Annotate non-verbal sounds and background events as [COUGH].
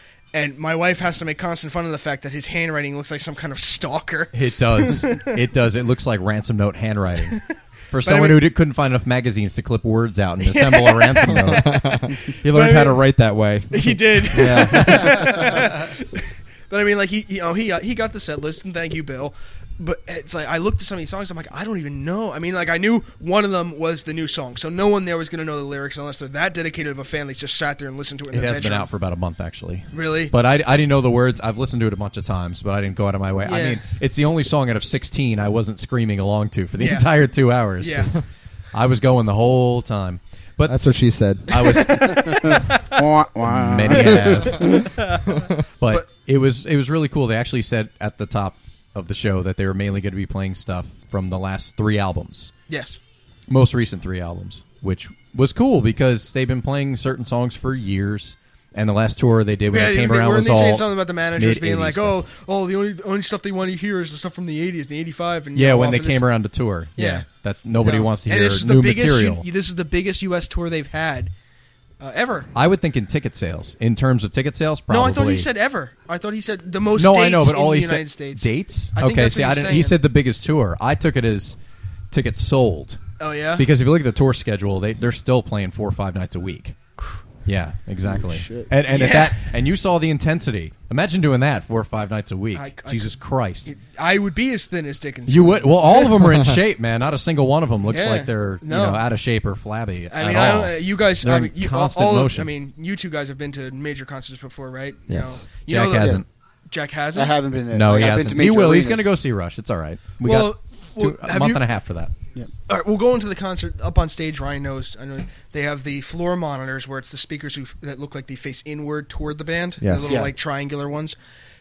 and my wife has to make constant fun of the fact that his handwriting looks like some kind of stalker. [LAUGHS] it does. it does. It looks like ransom note handwriting. For I someone mean- who did, couldn't find enough magazines to clip words [LAUGHS] out and assemble a ransom note, he learned But I how to mean- write that way. he [LAUGHS] did. yeah, [LAUGHS] But I mean, like he, you know, he uh, he got the set list, and thank you, Bill. But it's like I looked at some of these songs. I'm like, I don't even know. I mean, like I knew one of them was the new song, so no one there was gonna know the lyrics unless they're that dedicated of a fan. They just sat there and listened to it. In it their has been bedroom. out for about a month actually. Really? But I, I didn't know the words. I've listened to it a bunch of times, but I didn't go out of my way. I Yeah. mean, it's the only song out of 16 I wasn't screaming along to for the Yeah. entire two hours. Yeah. 'cause I was going the whole time. But that's what she said. I was Wah, wah. [LAUGHS] many have. [LAUGHS] but, it was it was really cool. They actually said at the top of the show that they were mainly going to be playing stuff from the last three albums, Yes. most recent three albums, which was cool because they've been playing certain songs for years. And the last tour they did when Yeah, they they, came they, around weren't was they all saying something about the managers being mid-eighties like, stuff. "Oh, oh, the only only stuff they want to hear is the stuff from the '80s, the '85." And you Yeah, know, when off they of this- came around to tour. Yeah. Yeah. That nobody No. wants to And hear this is the new biggest, material. This is the biggest U.S. tour they've had uh, ever. I would think in ticket sales, in terms of ticket sales, probably. No, I thought he said ever. I thought he said the most. No, dates I know, but Oh, in all the he United said States dates. I think okay, that's see, what I he's didn't. He saying. said the biggest tour. I took it as tickets sold Oh yeah. because if you look at the tour schedule, they they're still playing four or five nights a week. Yeah, exactly. shit. And and at Yeah. that, and you saw the intensity. Imagine doing that four or five nights a week. I- I Jesus Christ. I would be as thin as Dickinson. You would well. All of them [LAUGHS] are in shape, man. Not a single one of them looks Yeah. like they're No. you know out of shape or flabby. I at mean, I all. don't, uh, you guys, They're I in mean, you, constant all motion. Of, I mean, you two guys have been to major concerts before, right? Yes. You know, Jack you know that- hasn't. Jack I hasn't. haven't been. No, like, he I've hasn't. Been to He major will. He's going to arenas. go see Rush. It's all right. We Well, got two, well, a have month you- and a half for that. All right, we'll go into the concert up on stage. Ryan knows. I know they have the floor monitors where it's the speakers who, that look like they face inward toward the band. The Yes. little Yeah. like triangular ones.